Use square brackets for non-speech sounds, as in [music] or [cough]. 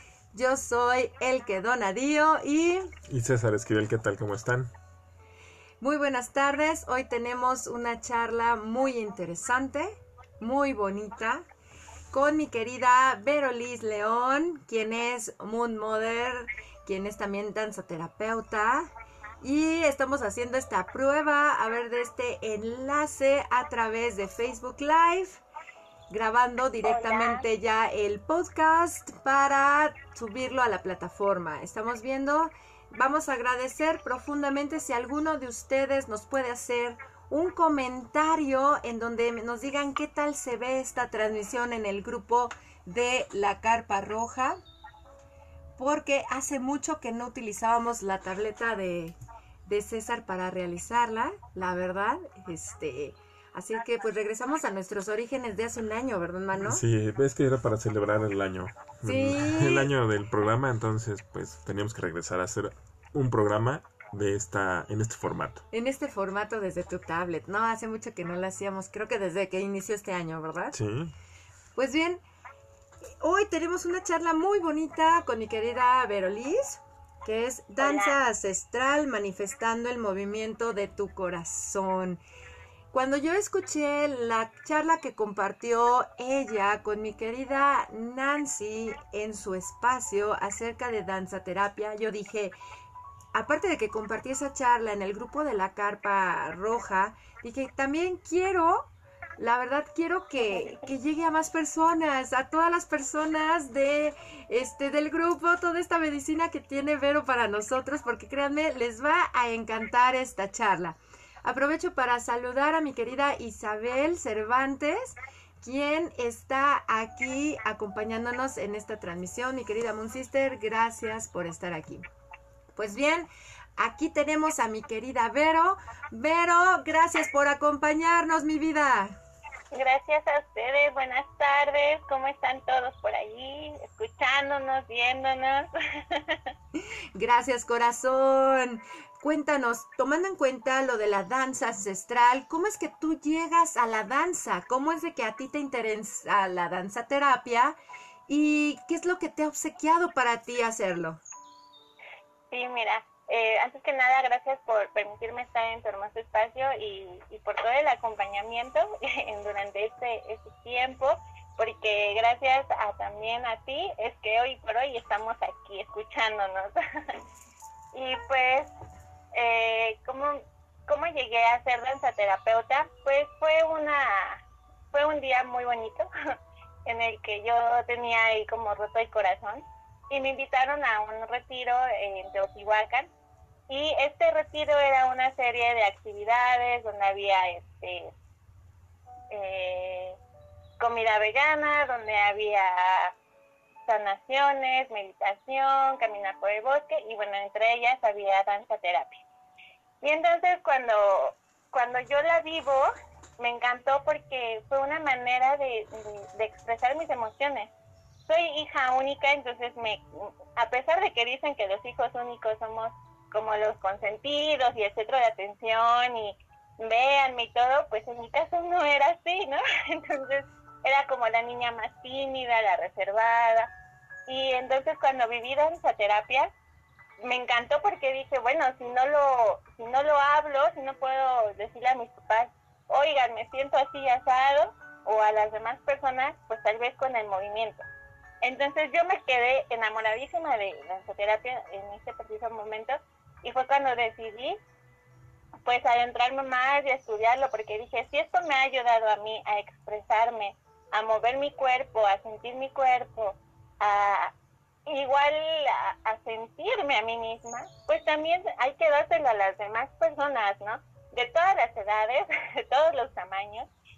Yo soy el que Donadío y... Y César Esquivel, ¿qué tal? ¿Cómo están? Muy buenas tardes. Hoy tenemos una charla muy interesante, muy bonita, con mi querida Verolis León, quien es Moon Mother, quien es también danzaterapeuta. Y estamos haciendo esta prueba, a ver, de este enlace a través de Facebook Live, grabando directamente ya el podcast para subirlo a la plataforma. Estamos viendo, vamos a agradecer profundamente si alguno de ustedes nos puede hacer un comentario en donde nos digan qué tal se ve esta transmisión en el grupo de la Carpa Roja porque hace mucho que no utilizábamos la tableta de, de César para realizarla, la verdad, este, así que pues regresamos a nuestros orígenes de hace un año, ¿verdad, mano? Sí, ves que era para celebrar el año, Sí. [laughs] el año del programa, entonces pues teníamos que regresar a hacer un programa de esta, en este formato. En este formato desde tu tablet, no, hace mucho que no lo hacíamos, creo que desde que inició este año, ¿verdad? Sí, Pues bien, hoy tenemos una charla muy bonita con mi querida Verolis, que es danza ancestral manifestando el movimiento de tu corazón. Cuando yo escuché la charla que compartió ella con mi querida Nancy en su espacio acerca de danza terapia, yo dije, aparte de que compartí esa charla en el grupo de la carpa roja, dije, también quiero la verdad quiero que, que llegue a más personas, a todas las personas de este del grupo, toda esta medicina que tiene Vero para nosotros, porque créanme, les va a encantar esta charla. Aprovecho para saludar a mi querida Isabel Cervantes, quien está aquí acompañándonos en esta transmisión. Mi querida Moon Sister, gracias por estar aquí. Pues bien, aquí tenemos a mi querida Vero. Vero, gracias por acompañarnos, mi vida. Gracias a ustedes, buenas tardes, ¿cómo están todos por allí? Escuchándonos, viéndonos. [laughs] Gracias, corazón. Cuéntanos, tomando en cuenta lo de la danza ancestral, ¿cómo es que tú llegas a la danza? ¿Cómo es de que a ti te interesa la danza terapia? ¿Y qué es lo que te ha obsequiado para ti hacerlo? Sí, mira, eh, antes que nada, gracias por permitirme estar en tu hermoso espacio y, por todo el acompañamiento [laughs] durante este, este tiempo, porque gracias a, también a ti es que hoy por hoy estamos aquí escuchándonos. [laughs] y pues, eh, ¿cómo, ¿cómo llegué a ser danzaterapeuta? Pues fue una fue un día muy bonito [laughs] en el que yo tenía ahí como roto el corazón y me invitaron a un retiro en Teotihuacán y este retiro era una serie de actividades donde había este eh, comida vegana, donde había sanaciones, meditación, caminar por el bosque y bueno, entre ellas había danza terapia. Y entonces cuando, cuando yo la vivo, me encantó porque fue una manera de, de, expresar mis emociones. Soy hija única, entonces me, a pesar de que dicen que los hijos únicos somos como los consentidos y el centro de atención y véanme y todo, pues en mi caso no era así, ¿no? [laughs] Entonces era como la niña más tímida, la reservada. Y entonces cuando viví danza terapia, me encantó porque dije, bueno, si no lo, si no lo hablo, si no puedo decirle a mis papás, oigan, me siento así asado, o a las demás personas, pues tal vez con el movimiento. Entonces yo me quedé enamoradísima de danzaterapia en este preciso momento y fue cuando decidí pues adentrarme más y estudiarlo porque dije, si esto me ha ayudado a mí a expresarme, a mover mi cuerpo, a sentir mi cuerpo, a igual a, a sentirme a mí misma, pues también hay que dárselo a las demás personas, ¿no? De todas las edades, [laughs] de todos los tamaños,